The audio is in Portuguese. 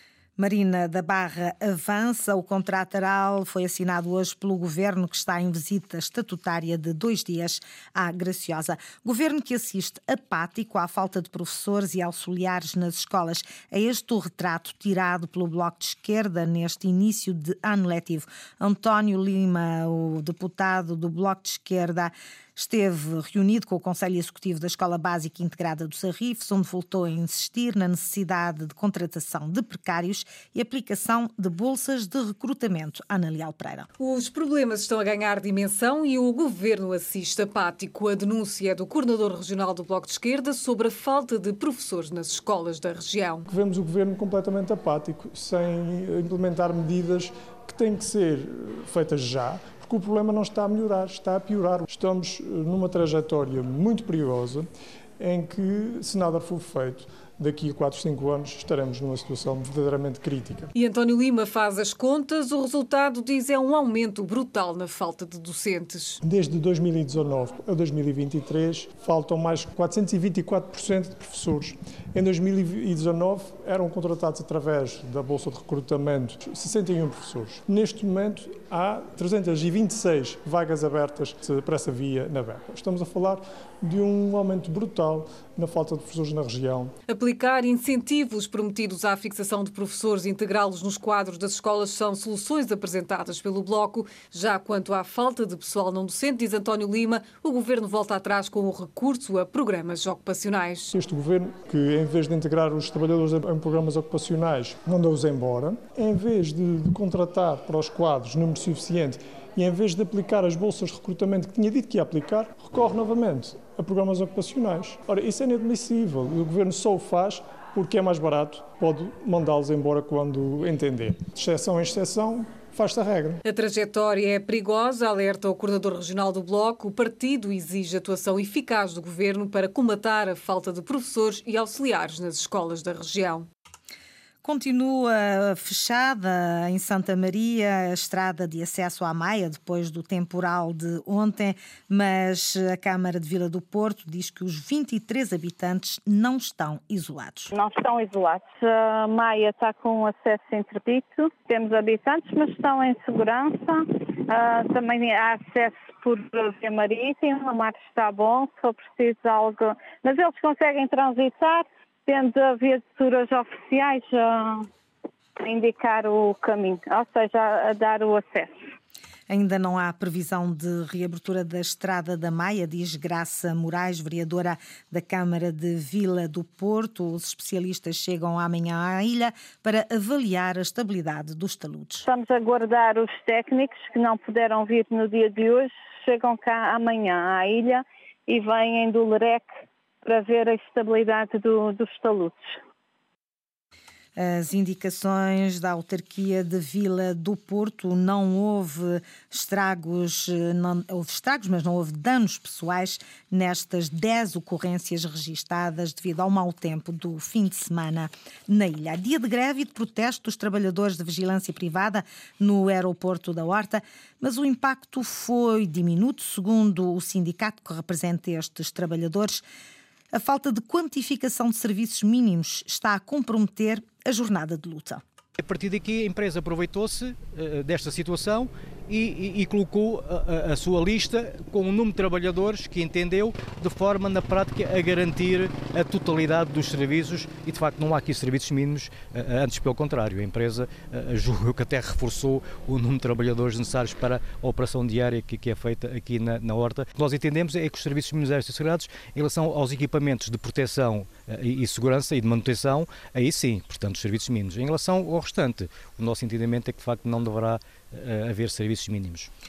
Marina da Barra avança. O contrato aral foi assinado hoje pelo governo que está em visita estatutária de dois dias à Graciosa. Governo que assiste apático à falta de professores e auxiliares nas escolas. É este o retrato tirado pelo Bloco de Esquerda neste início de ano letivo. António Lima, o deputado do Bloco de Esquerda, Esteve reunido com o Conselho Executivo da Escola Básica Integrada do Sarrifes, onde voltou a insistir na necessidade de contratação de precários e aplicação de bolsas de recrutamento. Ana Leal Pereira. Os problemas estão a ganhar dimensão e o governo assiste apático. A denúncia é do coordenador regional do Bloco de Esquerda sobre a falta de professores nas escolas da região. Vemos o governo completamente apático, sem implementar medidas que têm que ser feitas já, porque o problema não está a melhorar, está a piorar. Estamos eh, numa trajetória muito perigosa em que, se nada for feito, daqui a 4, 5 anos estaremos numa situação verdadeiramente crítica. E António Lima faz as contas, o resultado diz é um aumento brutal na falta de docentes. Desde 2019 a 2023 faltam mais 424% de professores. Em 2019 eram contratados através da Bolsa de Recrutamento 61 professores. Neste momento há 326 vagas abertas para essa via na BEPA. Estamos a falar de um aumento brutal na falta de professores na região. Aplicar incentivos prometidos à fixação de professores e integrá-los nos quadros das escolas são soluções apresentadas pelo Bloco. Já quanto à falta de pessoal não docente, diz António Lima, o Governo volta atrás com o recurso a programas ocupacionais. Este Governo, que em vez de integrar os trabalhadores em programas ocupacionais, manda-os embora, em vez de, de contratar para os quadros número suficiente e em vez de aplicar as bolsas de recrutamento que tinha dito que ia aplicar, recorre novamente a programas ocupacionais. Ora, isso é inadmissível. O governo só o faz porque é mais barato, pode mandá-los embora quando entender. De exceção em exceção, faz-se a regra. A trajetória é perigosa, alerta o coordenador regional do Bloco. O partido exige atuação eficaz do governo para comatar a falta de professores e auxiliares nas escolas da região. Continua fechada em Santa Maria a estrada de acesso à Maia depois do temporal de ontem, mas a Câmara de Vila do Porto diz que os 23 habitantes não estão isolados. Não estão isolados. A Maia está com acesso interdito, temos habitantes, mas estão em segurança. Uh, também há acesso por via marítima, o mar está bom, se for preciso algo. Mas eles conseguem transitar tendo a viaturas oficiais a indicar o caminho, ou seja, a dar o acesso. Ainda não há previsão de reabertura da Estrada da Maia, diz Graça Moraes, vereadora da Câmara de Vila do Porto. Os especialistas chegam amanhã à ilha para avaliar a estabilidade dos taludes. Estamos a aguardar os técnicos que não puderam vir no dia de hoje, chegam cá amanhã à ilha e vêm do LEREC para ver a estabilidade do, dos taludes. As indicações da autarquia de Vila do Porto não houve estragos, não, houve estragos, mas não houve danos pessoais nestas 10 ocorrências registadas devido ao mau tempo do fim de semana na ilha. Dia de greve e de protesto dos trabalhadores de vigilância privada no aeroporto da Horta, mas o impacto foi diminuto, segundo o sindicato que representa estes trabalhadores. A falta de quantificação de serviços mínimos está a comprometer a jornada de luta. A partir daqui, a empresa aproveitou-se uh, desta situação e, e, e colocou a, a, sua lista com um número de trabalhadores que entendeu de forma, na prática, a garantir a totalidade dos serviços e, de facto, não há aqui serviços mínimos, antes pelo contrário. A empresa, uh, julgo que até reforçou o número de trabalhadores necessários para a operação diária que, que é feita aqui na, na Horta. O que nós entendemos é que os serviços mínimos devem ser segurados em relação aos equipamentos de proteção e, e segurança e de manutenção, aí sim, portanto, os serviços mínimos. Em relação ao restante, o nosso entendimento é que de facto não deverá haver serviços mínimos.